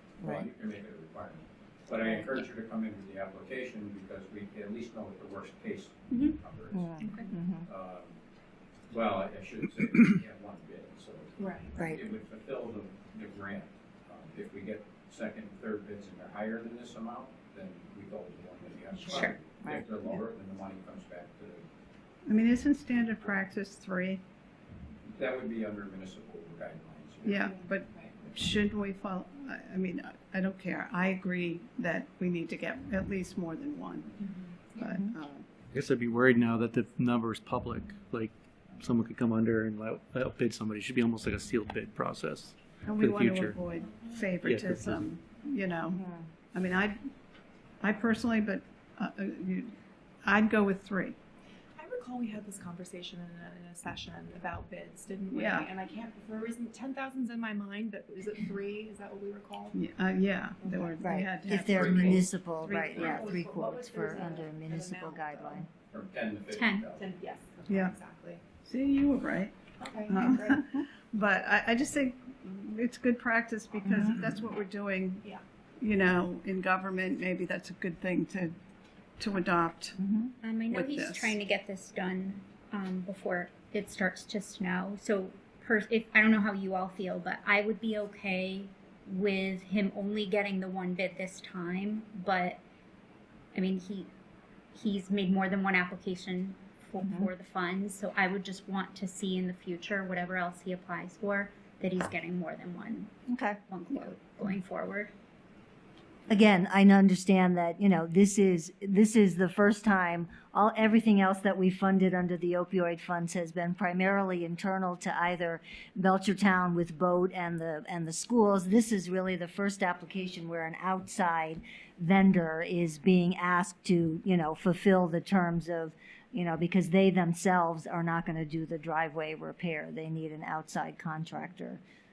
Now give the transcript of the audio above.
Well, Right. you can make it a requirement. But I encourage you to come in with the application because we at least know what the worst case Mhm. number is. Yeah. Okay. Mhm. Um, Well, I I shouldn't say we have one bid, so Right. Right. it would fulfill the, the grant. Um, If we get second, third bids and they're higher than this amount, then we go with the one that we have. Sure. If they're lower, then the money comes back to, I mean, isn't standard practice three? that would be under municipal guidelines. Yeah, but should we follow, I, I mean, I- I don't care. I agree that we need to get at least more than one. Mm-hmm. But, uh, I guess I'd be worried now that the number is public. Like, someone could come under and out- outbid somebody. It should be almost like a sealed bid process. and we For the want to future. avoid favoritism, you know? Yeah. I mean, I, I personally, but, uh, uh, you, I'd go with three. I recall we had this conversation in a, in a session about bids, didn't we? Yeah. And I can't, for a reason, ten thousand's in my mind, but is it three? Is that what we recall? Yeah, uh, yeah, they were, they Right, had to have if they're three. municipal, Three right, yeah, quotes. three What was quotes the for result? under a An municipal amount, though. guideline. From ten to fifty Ten. thousand. Ten, yes. okay, Yeah. Exactly. See, you were right. Okay, Uh, great. But I, I just think it's good practice because Mm-hmm. if that's what we're doing. Yeah. You know, in government, maybe that's a good thing to, to adopt. Mhm. Um, I know With he's this. trying to get this done, um, before it starts to snow, so per, if, I don't know how you all feel, but I would be okay with him only getting the one bid this time, but, I mean, he, he's made more than one application for, Mhm. for the funds, so I would just want to see in the future, whatever else he applies for, that he's getting more than one, Okay. one quote going forward. Again, I understand that, you know, this is, this is the first time, all, everything else that we funded under the opioid funds has been primarily internal to either Belchertown with boat and the, and the schools. This is really the first application where an outside vendor is being asked to, you know, fulfill the terms of, you know, because they themselves are not going to do the driveway repair. They need an outside contractor.